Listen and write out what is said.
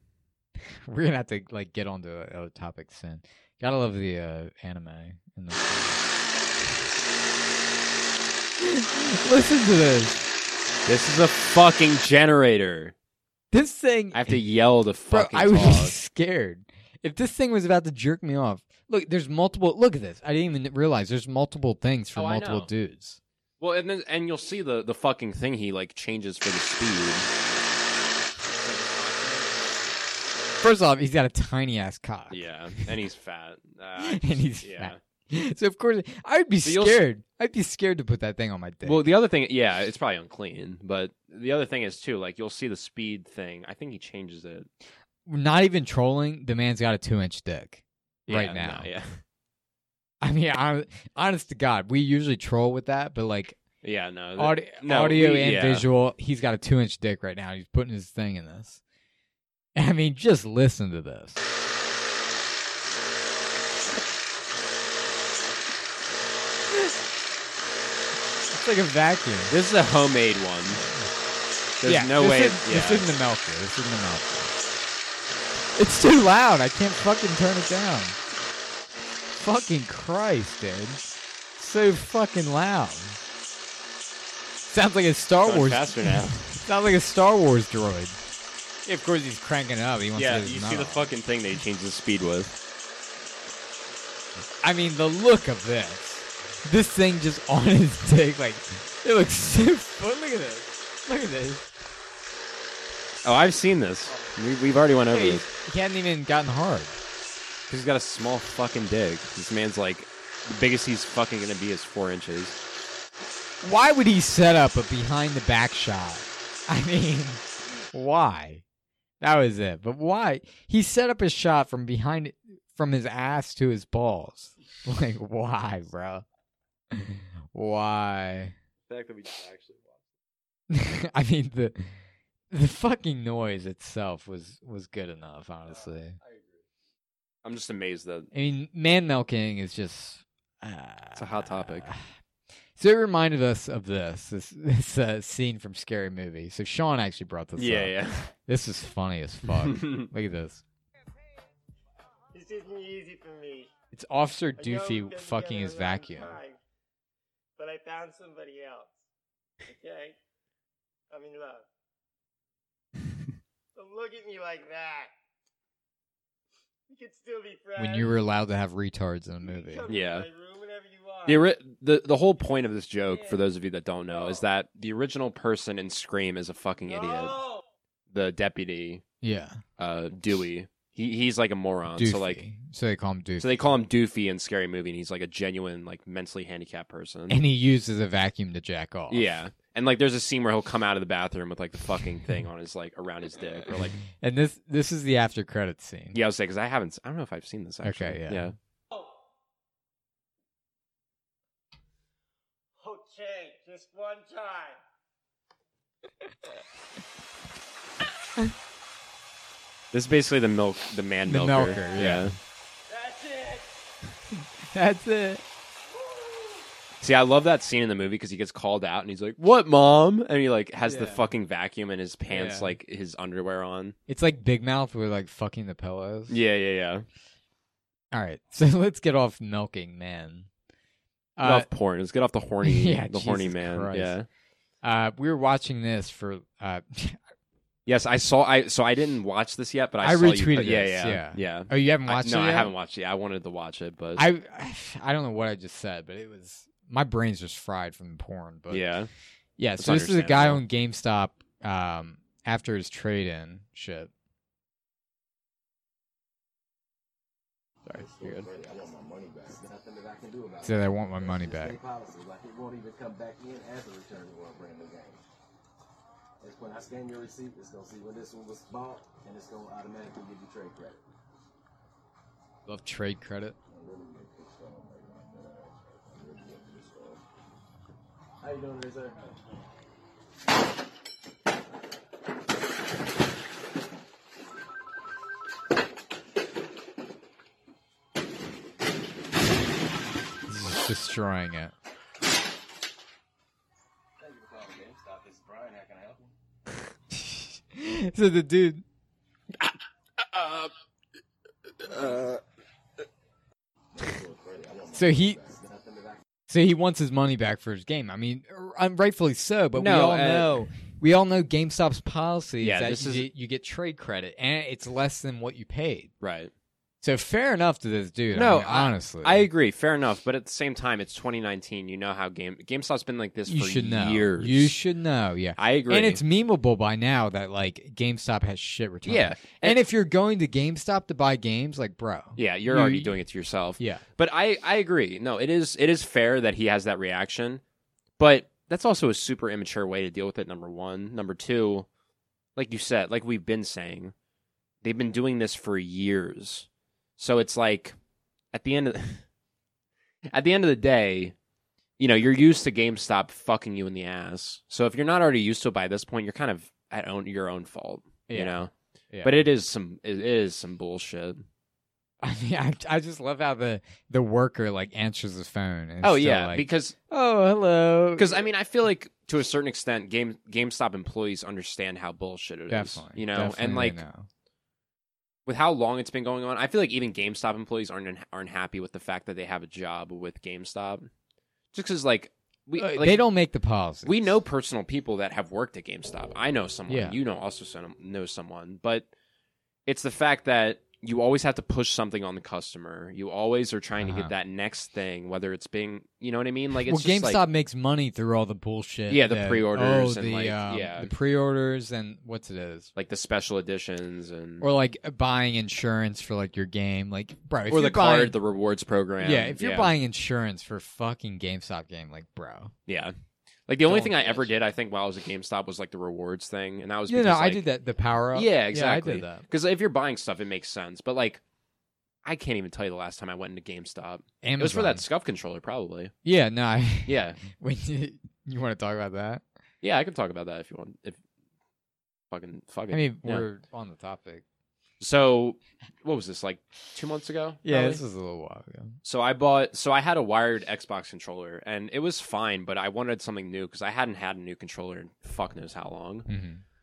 We're gonna have to like get onto other topics soon. Gotta love the uh, anime. In the Listen to this. This is a fucking generator. This thing. I have to yell Bro, to fucking I would be talk. scared if this thing was about to jerk me off. Look, there's multiple. Look at this. I didn't even realize there's multiple things for Oh, I multiple know. dudes. Well, and then and you'll see the the fucking thing he like changes for the speed. First off, he's got a tiny ass cock. Yeah, and he's fat. Uh, and he's yeah. fat. So of course, I'd be But you'll s- scared. I'd be scared to put that thing on my dick. Well, the other thing, yeah, it's probably unclean, but the other thing is too, like you'll see the speed thing. I think he changes it not even trolling. The man's got a two inch dick Yeah, right no, now. yeah, I mean, hon- honest to God, we usually troll with that, but like yeah, no, that- audi- no, audio we- and yeah. visual, he's got a two inch dick right now. He's putting his thing in this. I mean, just listen to this. It's like a vacuum. This is a homemade one. There's yeah, no this way. Is, This yeah. isn't a melter. This isn't a melter. It's too loud. I can't fucking turn it down. Fucking Christ, dude. So fucking loud. Sounds like a Star Going Wars. faster now. Sounds like a Star Wars droid. Yeah, of course he's cranking it up. He wants yeah, to get his you see the nut off. fucking thing they change the speed with. I mean, the look of this. This thing just on his dick, like it looks so. Look at this. Look at this. Oh, I've seen this. We, we've already went over Hey, this. he hadn't even gotten hard. He's got a small fucking dick. This man's like, the biggest he's fucking gonna be is four inches. Why would he set up a behind the back shot? I mean, why? That was it. But why? He set up his shot from behind, from his ass to his balls. Like, why, bro? Why? The fact that we just actually watched. I mean the the fucking noise itself was was good enough, honestly. it. I agree. I'm just amazed that I mean, man milking is just uh, It's a hot topic. So it reminded us of this this, this uh, scene from Scary Movie. So Sean actually brought this up. yeah, This is funny as fuck. yeah. Look at this. This isn't easy for me. It's Officer I know we've Doofy been fucking together his a long vacuum. time, but I found somebody else. Okay? I'm in love. Don't look at me like that. We could still be friends. When you were allowed to have retards in a You can movie. come to Yeah. my room whenever you want. The, ori- the the whole point of this joke, for those of you that don't know, is that the original person in Scream is a fucking idiot. No! The deputy, Yeah. uh, Dewey, he he's like a moron. Doofy. Uh, So like, so they call him Doofy. so they call him Doofy in Scary Movie, and he's like a genuine like mentally handicapped person. and he uses a vacuum to jack off. yeah, and like there's a scene where he'll come out of the bathroom with like the fucking thing on his like around his dick, or like And this this is the after credit scene. yeah, I was say because I haven't, s- I don't know if I've seen this actually. Okay, yeah. yeah. Okay, just one time. This is basically the milk, the man The milker. milker, yeah. That's it. That's it. See, I love that scene in the movie because he gets called out and he's like, "What, mom?" And he like has the Yeah. fucking vacuum in his pants, Yeah. like his underwear on. It's like Big Mouth with like fucking the pillows. Yeah, yeah, yeah. All right. So let's get off milking, man. Get off porn. Let's get off the horny, Uh, Yeah, the horny Jesus man. Christ. Yeah. Uh, we were watching this for. Uh, Yes, I saw. I so I didn't watch this yet, but I, I saw you- retweeted yeah, this, yeah, yeah. yeah, oh, you haven't I- watched no, it? I yet? haven't watched it. I wanted to watch it, but I I don't know what I just said, but it was my brain's just fried from porn. But yeah, yeah. That's So this is a guy on understandable. GameStop um, after his trade in shit. sorry, you're good. Said I want my money back. Love trade credit. How you doing, Razor? This is destroying it. Thank you for calling GameStop. This is Brian. How can I help you? so the dude so he so he wants his money back for his game i mean r- um, rightfully so but we No, all uh, know we all know gamestop's policy Yeah, is this that is- you, get, you get trade credit and it's less than what you paid right. so fair enough to this dude I No, mean, I- honestly I agree. Fair enough, but at the same time, it's 2019. You know how game GameStop's been like this you for should know years. you should know yeah I agree. and it's memeable by now that like gamestop has shit returns yeah, and if you're going to gamestop to buy games like bro Eh. yeah. You're you- already doing it to yourself. yeah But I, I agree. No, it is it is fair that he has that reaction, but that's also a super immature way to deal with it. Number one, number two, like you said, like we've been saying, they've been doing this for years. So it's like at the end of at the end of the day, you know, you're used to GameStop fucking you in the ass. So if you're not already used to it by this point, you're kind of at own your own fault. Yeah. You know, Yeah. but it is some it is some bullshit. I mean, I, I just love how the the worker like answers the phone. And it's Oh still yeah, like, because oh hello. Because I mean, I feel like to a certain extent, Game GameStop employees understand how bullshit it is. definitely, You know, definitely and they like know. with how long it's been going on, I feel like even GameStop employees aren't aren't happy with the fact that they have a job with GameStop, just because like we Uh, like, they don't make the policy. we know personal people that have worked at GameStop. I know someone. Yeah. You know also some, know someone, but it's the fact that you always have to push something on the customer. You always are trying to Uh-huh. get that next thing, whether it's being, you know what I mean? Like it's Well, just GameStop like, makes money through all the bullshit. Yeah, the that- pre-orders oh, and, the, like, um, yeah. the pre-orders and what's it is, like the special editions and or like buying insurance for like your game, like bro, if or you're the buying, card, the rewards program. yeah, if you're buying insurance for a fucking GameStop game, like bro, yeah, Like the only Don't thing I ever touch. did, I think, while I was at GameStop was like the rewards thing, and that was Yeah, because, no, I like- did that. The power up. Yeah, exactly. I did that. Because if you're buying stuff, it makes sense. But like, I can't even tell you the last time I went into GameStop. Amazon. It was for that scuff controller, probably. Yeah, no. I, Yeah, when you, you want to talk about that? yeah. I can talk about that if you want. If fucking fucking. I mean, yeah. we're on the topic. so what was this like two months ago? Oh, Yeah, probably? this was a little while ago. So I bought. So I had a wired Xbox controller, and it was fine. But I wanted something new because I hadn't had a new controller in fuck knows how long. Mm-hmm.